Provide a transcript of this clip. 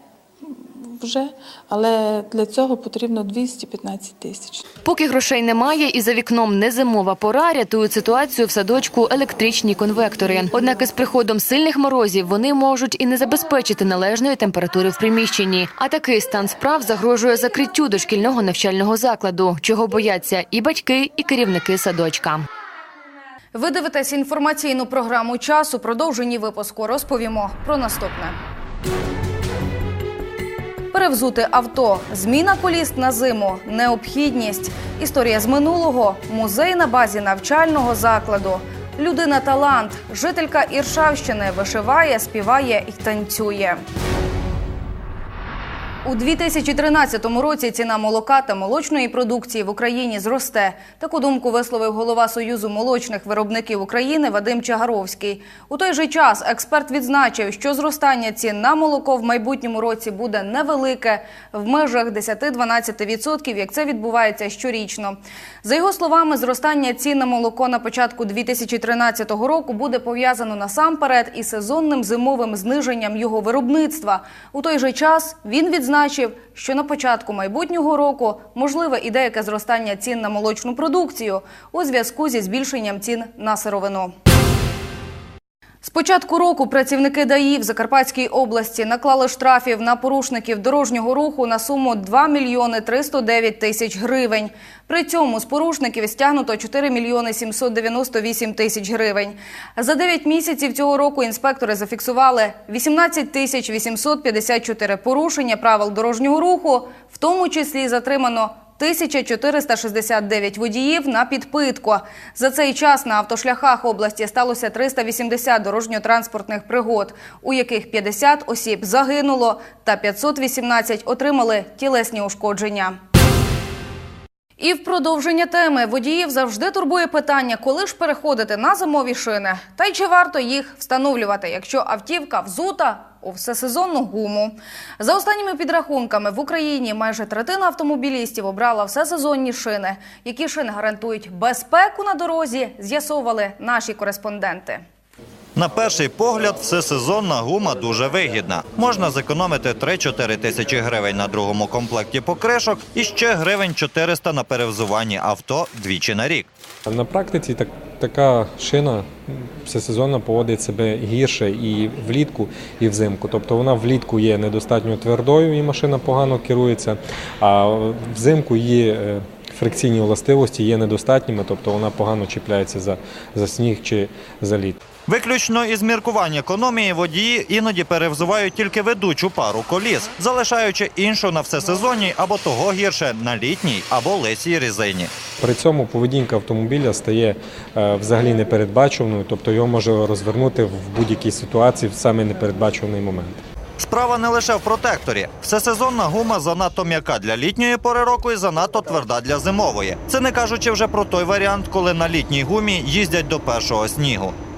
вже, але для цього потрібно 215 тисяч. Поки грошей немає і за вікном не зимова пора, рятують ситуацію в садочку електричні конвектори. Однак із приходом сильних морозів вони можуть і не забезпечити належної температури в приміщенні. А такий стан справ загрожує закриттю дошкільного навчального закладу, чого бояться і батьки, і керівники садочка. Ви дивитесь інформаційну програму часу. Продовженні випуску розповімо про наступне. Перевзути авто, зміна коліс на зиму, необхідність, історія з минулого, музей на базі навчального закладу. Людина талант, жителька Іршавщини вишиває, співає і танцює. У 2013 році ціна молока та молочної продукції в Україні зросте. Таку думку висловив голова Союзу молочних виробників України Вадим Чагаровський. У той же час експерт відзначив, що зростання цін на молоко в майбутньому році буде невелике в межах 10-12%, як це відбувається щорічно. За його словами, зростання цін на молоко на початку 2013 року буде пов'язано насамперед із сезонним зимовим зниженням його виробництва. У той же час він відзначив, що на початку майбутнього року можливе і деяке зростання цін на молочну продукцію у зв'язку зі збільшенням цін на сировину. З початку року працівники ДАІ в Закарпатській області наклали штрафів на порушників дорожнього руху на суму 2 мільйони 309 тисяч гривень. При цьому з порушників стягнуто 4 мільйони 798 тисяч гривень. За 9 місяців цього року інспектори зафіксували 18 тисяч 854 порушення правил дорожнього руху, в тому числі затримано 1469 водіїв на підпитку. За цей час на автошляхах області сталося 380 дорожньо-транспортних пригод, у яких 50 осіб загинуло та 518 отримали тілесні ушкодження. І в продовження теми водіїв завжди турбує питання, коли ж переходити на зимові шини, та й чи варто їх встановлювати, якщо автівка взута у всесезонну гуму. За останніми підрахунками в Україні майже третина автомобілістів обрала всесезонні шини. Які шини гарантують безпеку на дорозі, з'ясовували наші кореспонденти. На перший погляд, всесезонна гума дуже вигідна. Можна зекономити 3-4 тисячі гривень на другому комплекті покришок і ще гривень 400 на перевзуванні авто двічі на рік. На практиці так, така шина всесезонно поводить себе гірше і влітку, і взимку. Тобто вона влітку є недостатньо твердою і машина погано керується, а взимку її е, фрикційні властивості є недостатніми, тобто вона погано чіпляється за, за сніг чи за лід. Виключно із міркувань економії водії іноді перевзувають тільки ведучу пару коліс, залишаючи іншу на всесезонній або того гірше на літній або лисій резині. При цьому поведінка автомобіля стає е, взагалі непередбачуваною, тобто його може розвернути в будь-якій ситуації в саме непередбачуваний момент. Справа не лише в протекторі. Всесезонна гума занадто м'яка для літньої пори року і занадто тверда для зимової. Це не кажучи вже про той варіант, коли на літній гумі їздять до першого снігу.